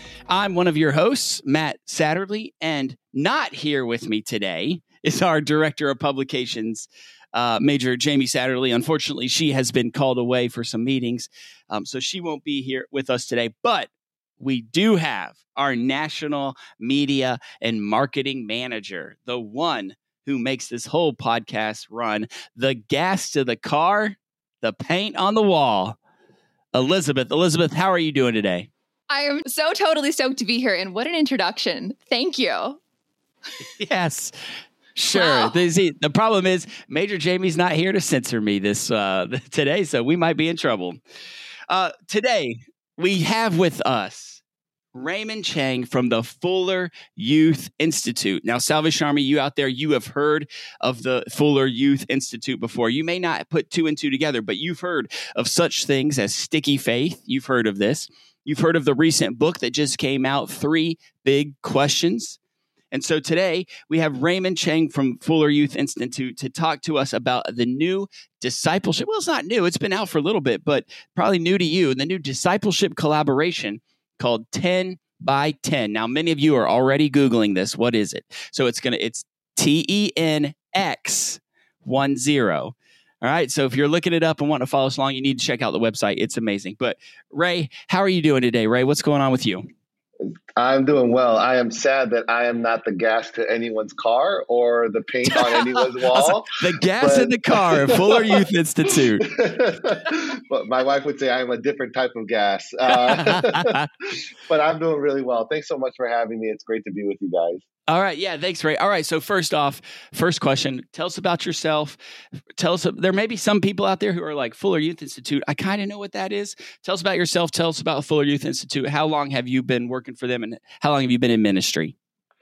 I'm one of your hosts, Matt Satterley, and not here with me today is our Director of Publications, uh, Major Jamie Satterley. Unfortunately, she has been called away for some meetings, um, so she won't be here with us today. But we do have our national media and marketing manager, the one who makes this whole podcast run, the gas to the car, the paint on the wall. Elizabeth, Elizabeth, how are you doing today? I am so totally stoked to be here. And what an introduction. Thank you. yes. Sure. Wow. The, the problem is Major Jamie's not here to censor me this uh, today, so we might be in trouble. Uh, today, we have with us Raymond Chang from the Fuller Youth Institute. Now, Salvation Army, you out there, you have heard of the Fuller Youth Institute before. You may not put two and two together, but you've heard of such things as sticky faith. You've heard of this. You've heard of the recent book that just came out, Three Big Questions. And so today we have Raymond Chang from Fuller Youth Institute to talk to us about the new discipleship. Well, it's not new, it's been out for a little bit, but probably new to you, the new discipleship collaboration called 10 by 10. Now, many of you are already Googling this. What is it? So it's going to, it's T E N X 1 0. All right. So if you're looking it up and want to follow us along, you need to check out the website. It's amazing. But Ray, how are you doing today, Ray? What's going on with you? I'm doing well. I am sad that I am not the gas to anyone's car or the paint on anyone's wall. the gas but... in the car, Fuller Youth Institute. but my wife would say I'm a different type of gas. Uh, but I'm doing really well. Thanks so much for having me. It's great to be with you guys. All right. Yeah. Thanks, Ray. All right. So, first off, first question tell us about yourself. Tell us, there may be some people out there who are like Fuller Youth Institute. I kind of know what that is. Tell us about yourself. Tell us about Fuller Youth Institute. How long have you been working for them and how long have you been in ministry?